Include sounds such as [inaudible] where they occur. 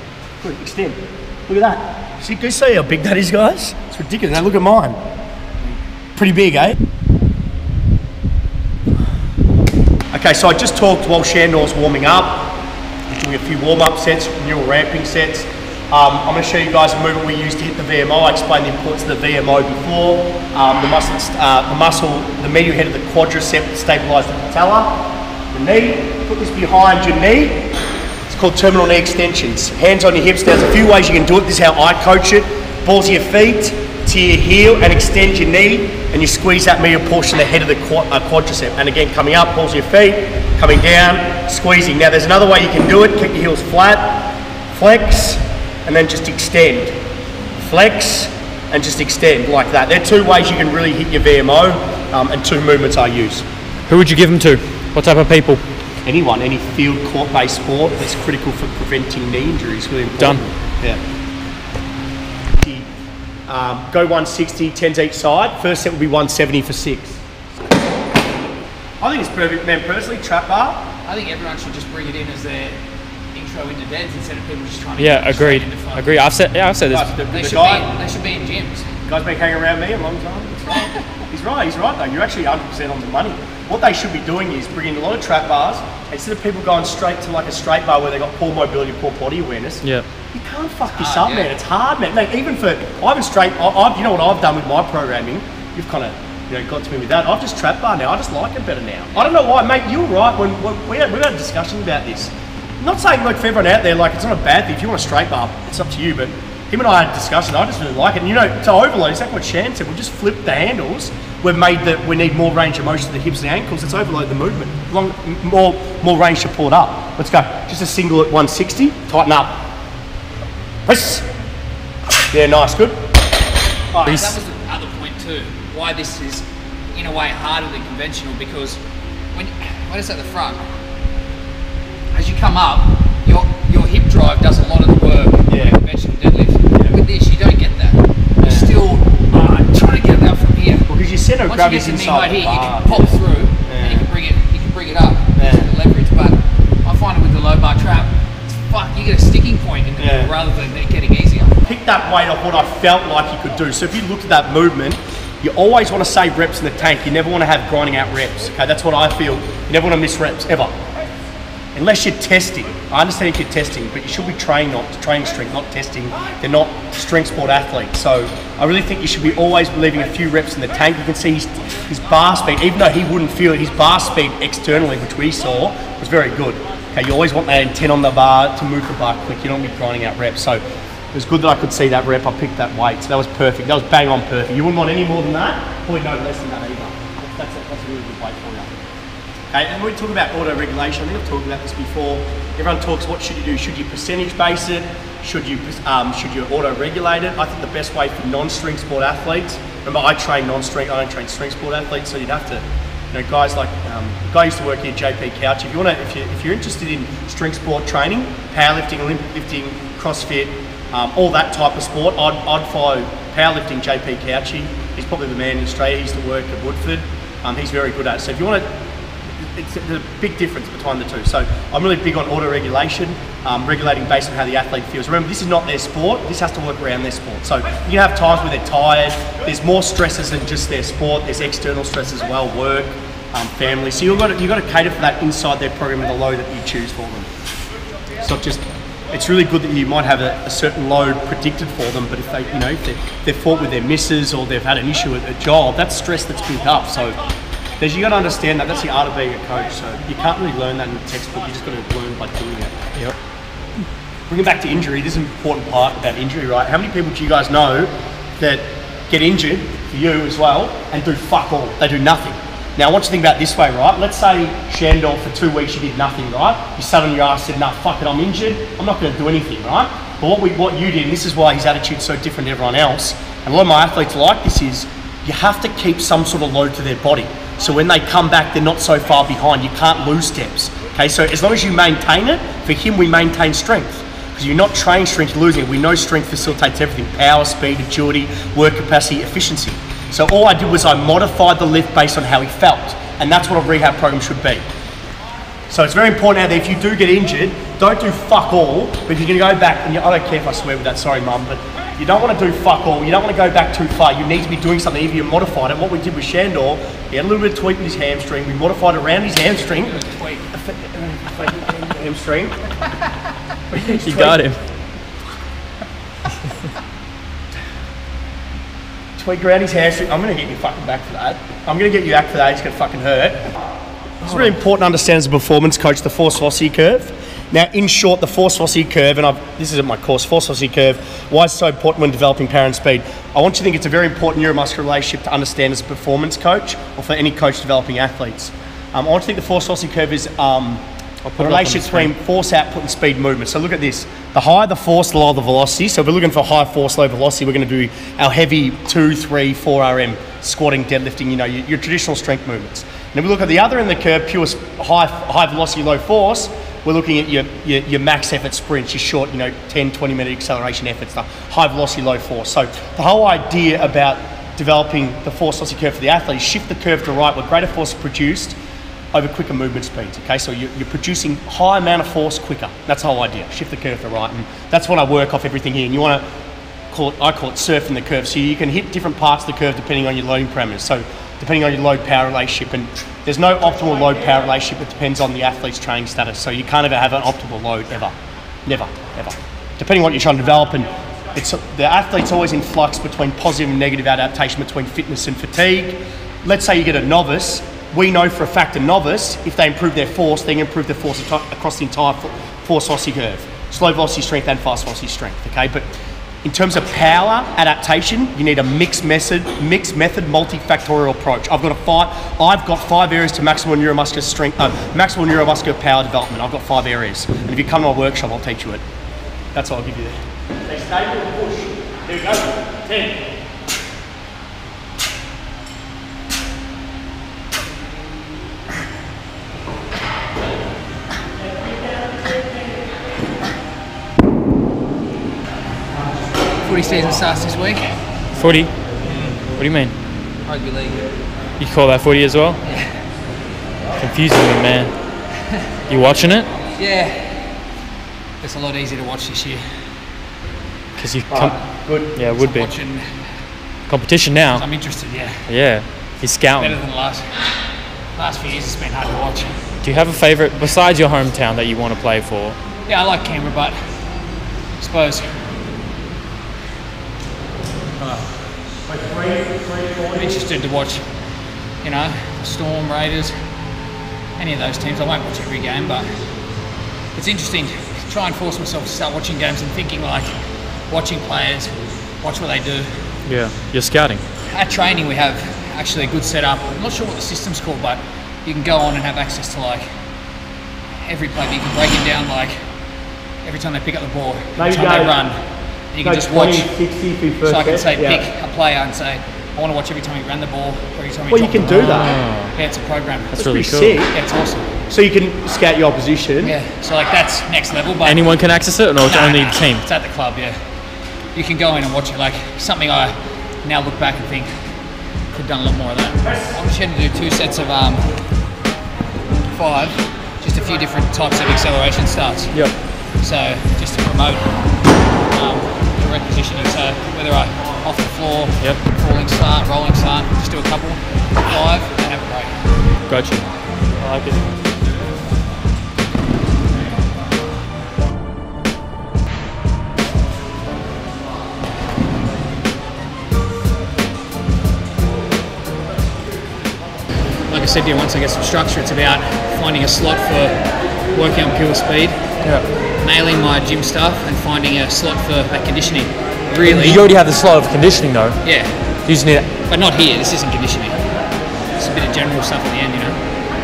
Good, extend. Look at that. See, can you see how big that is, guys? It's ridiculous. Now look at mine. Pretty big, eh? Okay, so I just talked while Sandor's warming up. We're doing a few warm-up sets, neural ramping sets. Um, I'm going to show you guys a movement we use to hit the VMO. I explained the importance of the VMO before. Um, the muscle, uh, the muscle, the medial head of the quadricep to stabilise the patella. The knee, put this behind your knee. Called terminal knee extensions. Hands on your hips. There's a few ways you can do it. This is how I coach it. Balls of your feet to your heel and extend your knee, and you squeeze that medial portion of the head of the uh, quadricep. And again, coming up, balls your feet, coming down, squeezing. Now, there's another way you can do it. Keep your heels flat, flex, and then just extend. Flex and just extend like that. There are two ways you can really hit your VMO, um, and two movements I use. Who would you give them to? What type of people? Anyone, any field court-based sport that's critical for preventing knee injuries, really important. Done. Yeah. Um, go 160, 10s each side. First set will be 170 for six. I think it's perfect, man. Personally, trap bar. I think everyone should just bring it in as their intro into deads instead of people just trying to Yeah, get agreed. into. Agree. I've said yeah, I've said this. Guys, the, They the should, guy, be, they should be in gyms. guy's been hanging around me a long time. That's right. He's right. He's right though. You're actually 100 percent on the money. What they should be doing is bringing a lot of trap bars instead of people going straight to like a straight bar where they got poor mobility, poor body awareness. Yeah. You can't fuck this hard, up, yeah. man. It's hard, man. Mate, even for I haven't straight. I, I've, you know what I've done with my programming. You've kind of you know got to me with that. I've just trap bar now. I just like it better now. I don't know why, mate. You're right when, when we had, we had a discussion about this. I'm not saying like for everyone out there, like it's not a bad thing. If you want a straight bar, it's up to you. But him and I had a discussion. I just really like it. And you know, to overload, exactly what Shan said. We just flip the handles. We've made that we need more range of motion to the hips and ankles. Let's overload the movement. Long, more more range to pull it up. Let's go. Just a single at 160. Tighten up. Press. Yeah, nice, good. All right. That was the other point too. Why this is, in a way, harder than conventional because when when it's at the front, as you come up, your your hip drive does a lot of the work. Yeah. Conventional deadlift. With this, you don't get that. Yeah. You're still uh, trying to get it out from here. Well, because your center of Once you get gravity's to knee inside height here, you ah, can pop through Yeah. and you can bring it. You can bring it up. Yeah. Yeah. The leverage, but I find it with the low bar trap, fuck. You get a sticking point in the Yeah. middle rather than it getting easier. pick that weight off what I felt like you could do. So if you looked at that movement, you always want to save reps in the tank. You never want to have grinding out reps. Okay, that's what I feel. You never want to miss reps ever. Unless you're testing. I understand if you're testing, but you should be training not training strength, not testing. They're not strength sport athletes. So I really think you should be always leaving a few reps in the tank. You can see his, his bar speed, even though he wouldn't feel it, his bar speed externally, which we saw, was very good. Okay, you always want that intent on the bar to move the bar quick. You don't want to be grinding out reps. So it was good that I could see that rep. I picked that weight. So that was perfect. That was bang on perfect. You wouldn't want any more than that. Probably no less than that either. That's a, that's a really good weight for you. Okay, and we talk about auto regulation, I think I've talked about this before. Everyone talks, what should you do? Should you percentage base it? Should you um, should you auto regulate it? I think the best way for non-string sport athletes. Remember, I train non-string. I don't train string sport athletes, so you'd have to. You know, guys like um, guy used to work here, JP Couch. If you want to, if you if you're interested in string sport training, powerlifting, Olympic lifting, CrossFit, um, all that type of sport, I'd, I'd follow powerlifting JP Couchy. He's probably the man in Australia. He used to work at Woodford. Um, he's very good at it. So if you want to it's a big difference between the two. So I'm really big on auto regulation, um, regulating based on how the athlete feels. Remember, this is not their sport. This has to work around their sport. So you have times where they're tired. There's more stresses than just their sport. There's external stress as well, work, um, family. So you've got to, you've got to cater for that inside their program and the load that you choose for them. It's not just. It's really good that you might have a, a certain load predicted for them, but if they, you know, if they're, they've fought with their misses or they've had an issue at a job, that's stress that's built up. So there's you got to understand that that's the art of being a coach. So you can't really learn that in the textbook. You just got to learn by doing it. Yep. Bringing back to injury, this is an important part about injury, right? How many people do you guys know that get injured for you as well and do fuck all? They do nothing. Now I want you to think about it this way, right? Let's say Sandor for two weeks you did nothing, right? You sat on your ass, said, "Nah, fuck it, I'm injured. I'm not going to do anything," right? But what we, what you did, and this is why his attitude's so different to everyone else, and a lot of my athletes like this is you have to keep some sort of load to their body. So when they come back, they're not so far behind. You can't lose steps. Okay, so as long as you maintain it, for him we maintain strength. Because you're not training strength, you're losing it. We know strength facilitates everything power, speed, agility, work capacity, efficiency. So all I did was I modified the lift based on how he felt. And that's what a rehab program should be. So it's very important out there, if you do get injured, don't do fuck all, because you're going to go back, and you, I don't care if I swear with that, sorry mum, but you don't want to do fuck all, you don't want to go back too far, you need to be doing something, if you modified it. What we did with Sandor, he had a little bit of tweak with his hamstring, we modified around his hamstring, Tweak. hamstring, [laughs] You got him. tweak around his hamstring. I'm going to get you fucking back for that. I'm going to get you back for that. It's going to fucking hurt. It's really important to understand as a performance coach the force velocity curve. Now, in short, the force velocity curve, and I've, this is at my course, force velocity curve. Why is it so important when developing power and speed? I want you to think it's a very important neuromuscular relationship to understand as a performance coach or for any coach developing athletes. Um, I want you to think the force velocity curve is um, I'll the put it up on the relationship between force output and speed movement. So look at this. The higher the force, the lower the velocity. So if we're looking for high force, low velocity, we're going to do our heavy 2, 3, 4 RM squatting, deadlifting, you know, your, your traditional strength movements. And if we look at the other end of the curve, pure high, high velocity, low force, we're looking at your, your, your max effort sprints, your short, you know, 10, 20 minute acceleration efforts, the high velocity, low force. So the whole idea about developing the force velocity curve for the athlete is shift the curve to right where greater force is produced over quicker movement speeds. Okay, so you're, you're producing high amount of force quicker. That's the whole idea. Shift the curve to right, and that's what I work off everything here. And you want to call it, I call it surfing the curve. So you can hit different parts of the curve depending on your loading parameters. So depending on your load power relationship. And there's no optimal load power relationship. It depends on the athlete's training status. So you can't ever have an optimal load ever, never, ever. Depending on what you're trying to develop, and it's the athlete's always in flux between positive and negative adaptation between fitness and fatigue. Let's say you get a novice. We know for a fact a novice, if they improve their force, they can improve their force across the entire force velocity curve, slow velocity strength and fast velocity strength. Okay, but in terms of power adaptation, you need a mixed method, mixed method, multifactorial approach. I've got a five. I've got five areas to maximal neuromuscular strength, uh, maximal neuromuscular power development. I've got five areas, and if you come to my workshop, I'll teach you it. That's all I'll give you there. Stay stable push. Here we go. Ten. Footy season starts this week. Footy. What do you mean? Rugby league. You call that footy as well? Yeah. Confusing me, man. You watching it? Yeah. It's a lot easier to watch this year. Because you come. Good. Yeah, it would I'm be watching. competition now. I'm interested. Yeah. Yeah, he's scouting. Better than the last last few years. It's been hard to watch. Do you have a favorite besides your hometown that you want to play for? Yeah, I like Canberra, but I suppose I'm interested to watch. You know, Storm, Raiders, any of those teams. I won't watch every game, but it's interesting. To try and force myself to start watching games and thinking like watching players, watch what they do. Yeah, you're scouting. At training, we have actually a good setup. I'm not sure what the system's called, but you can go on and have access to like every play. You can break it down like every time they pick up the ball, every Maybe time they run. You can just watch. 60 for your first So I can set. say Yeah. pick a player and say I want to watch every time he ran the ball, or every time he Well, you can the do that. Yeah, it's a program. That's really pretty cool. sick. yeah, it's awesome. So you can scout your opposition. Yeah, so like that's next level. But Anyone can access it, or it's No, only no, the team? It's at the club. Yeah, you can go in and watch it. Like something I now look back and think could have done a lot more of that. I'm just going to do two sets of um, five, just a few different types of acceleration starts. Yep. So just to promote direct positioning. So whether I off the floor, Yep. falling start, rolling start, just do a couple, five, and have a break. Gotcha. I like it. Like I said to you, once I get some structure, it's about finding a slot for working on pure speed, Yeah. Nailing my gym stuff, and finding a slot for that conditioning. Really, You already have the slot of conditioning though. yeah, You just need but not here. This isn't conditioning. It's a bit of general stuff at the end, you know.